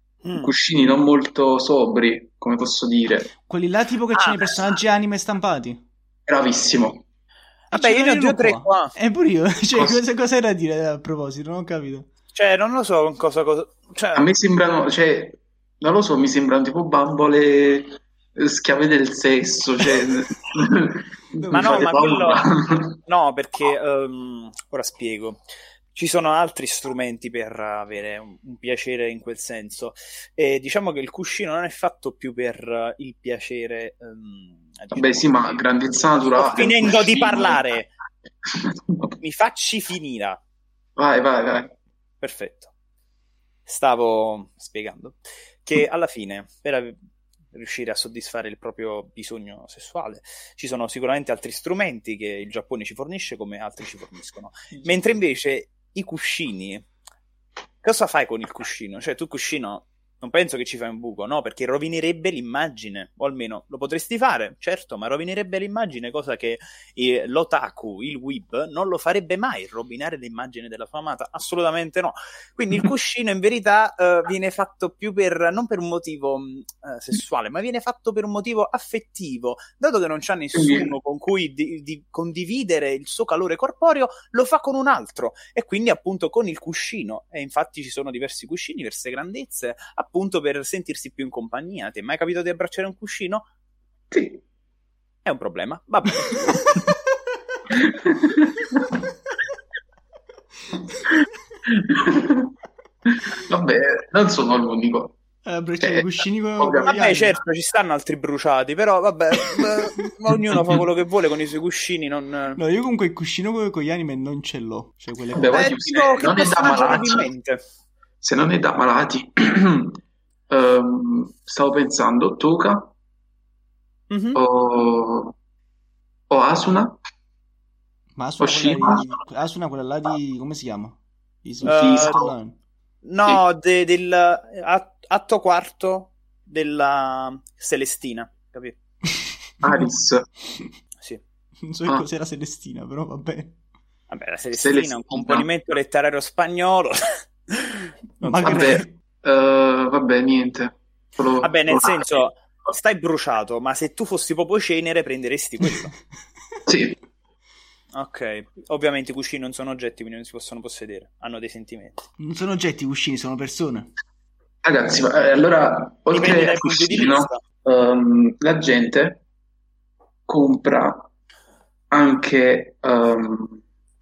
Mm. Cuscini non molto sobri, come posso dire. Quelli là tipo che Ah, c'è nei beh. personaggi anime stampati. Bravissimo. Vabbè, Ce io ne ho l'ho due o tre qua. E pure io, cioè, Cos- cosa, cosa era da dire eh, a proposito? Non ho capito. Cioè, non lo so con cosa... cosa... Cioè, A me sembrano, cioè, non lo so, mi sembrano tipo bambole eh, schiave del sesso, cioè, mi Ma no, fate ma paura. No, perché... ehm, ora spiego. Ci sono altri strumenti per avere un, un piacere in quel senso. E diciamo che il cuscino non è fatto più per eh, il piacere... ehm, Vabbè, sì, ma grandezza naturale. Sto finendo di cuscino. parlare. Mi facci finire. Vai, vai, vai. Perfetto. Stavo spiegando che alla fine, per av- riuscire a soddisfare il proprio bisogno sessuale, ci sono sicuramente altri strumenti che il Giappone ci fornisce come altri ci forniscono. Mentre invece i cuscini, cosa fai con il cuscino? Cioè, tu cuscino non penso che ci fai un buco, no, perché rovinerebbe l'immagine, o almeno lo potresti fare, certo, ma rovinerebbe l'immagine, cosa che eh, l'otaku, il web, non lo farebbe mai, rovinare l'immagine della sua amata, assolutamente no. Quindi il cuscino in verità eh, viene fatto più per, non per un motivo mh, eh, sessuale, ma viene fatto per un motivo affettivo, dato che non c'ha nessuno con cui di- di condividere il suo calore corporeo, lo fa con un altro e quindi appunto con il cuscino e infatti ci sono diversi cuscini, diverse grandezze appunto per sentirsi più in compagnia ti è mai capito di abbracciare un cuscino? Sì. è un problema, vabbè Vabbè, non sono l'unico. Eh, Breccia i Eh, cuscini con ovviamente. con gli vabbè anime. certo ci stanno altri bruciati però vabbè eh, ma ognuno fa quello che vuole con i suoi cuscini non... No, io comunque il cuscino co- con gli anime non ce l'ho. Cioè, quelle Vabbè, cose- guarda, Eh, Eh, tipo, che non è da personaggio malaccio. avevi in mente? Se non è da malati, ehm, stavo pensando Toka Mhm. o, o Asuna. Ma Asuna quella, Oshima? di... Asuna quella là di... come si chiama? Di Eh, Sword no de- del at- atto quarto della Celestina capito? Art Aris. Online. sì Non so che Ah. cos'era Celestina, però vabbè. Vabbè, la Celestina, è un Celestina. componimento letterario spagnolo. Non so. Magari- vabbè, Vabbè. Eh, vabbè, niente. Solo- nel senso, stai bruciato, ma se tu fossi proprio cenere prenderesti quello. Sì, ok, ovviamente i cuscini non sono oggetti, quindi non si possono possedere, hanno dei sentimenti. Non sono oggetti i cuscini, sono persone. ragazzi, ma, eh, allora, Dipende oltre dal al punto di cuscino, vista. ehm, la gente compra anche, ehm,